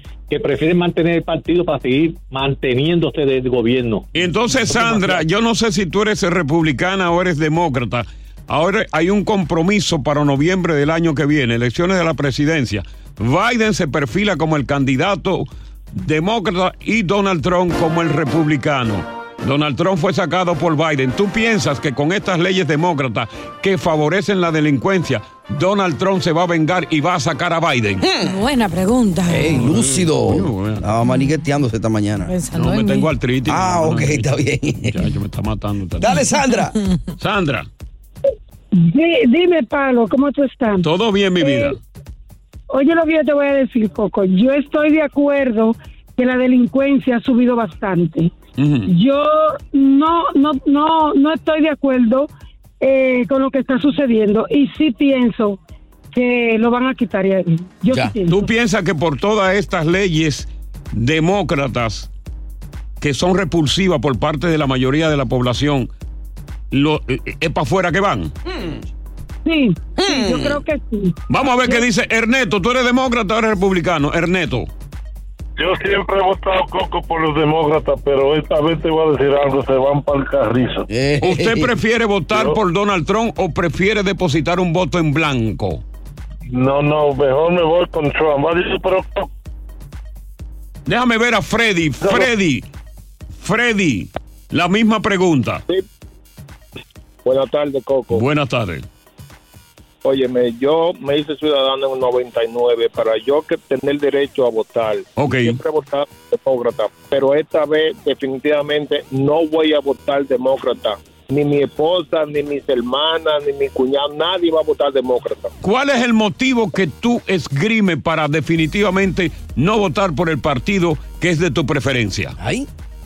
que prefieren mantener el partido para seguir manteniéndose del gobierno. Y entonces, Sandra, yo no sé si tú eres republicana o eres demócrata. Ahora hay un compromiso para noviembre del año que viene, elecciones de la presidencia. Biden se perfila como el candidato demócrata y Donald Trump como el republicano. Donald Trump fue sacado por Biden. ¿Tú piensas que con estas leyes demócratas que favorecen la delincuencia, Donald Trump se va a vengar y va a sacar a Biden? Hmm. Buena pregunta. Ey, lúcido. Estaba maniqueteándose esta mañana. Pensando No, me en tengo mí. artritis. Ah, No, no, ok, no. está bien. Ya, yo me está matando. está- Dale, Sandra. Sandra, Di- dime, Pablo, ¿cómo tú estás? Eh, todo bien, mi vida. Oye, lo que yo te voy a decir, Coco. Yo estoy de acuerdo que la delincuencia ha subido bastante. Yo no, no, no, no estoy de acuerdo eh, con lo que está sucediendo y sí pienso que lo van a quitar. ya. Yo sí pienso. ¿Tú piensas que por todas estas leyes demócratas que son repulsivas por parte de la mayoría de la población, lo, eh, eh, es para afuera que van? Sí, sí, yo creo que sí. Vamos a ver qué dice Ernesto. ¿Tú eres demócrata o eres republicano? Ernesto. Yo siempre he votado coco por los demócratas, pero esta vez te voy a decir algo, se van para el carrizo. eh, ¿Usted prefiere votar por Donald Trump o prefiere depositar un voto en blanco? No, no, mejor me voy con Trump. Va, dice, pero Déjame ver a Freddy. Freddy. Freddy. La misma pregunta. Buenas tardes, Coco. Buenas tardes. Óyeme, yo me hice ciudadano en el 99 para yo que tener derecho a votar. Ok. Siempre he votado demócrata, pero esta vez definitivamente no voy a votar demócrata. Ni mi esposa, ni mis hermanas, ni mi cuñado, nadie va a votar demócrata. ¿Cuál es el motivo que tú esgrime para definitivamente no votar por el partido que es de tu preferencia?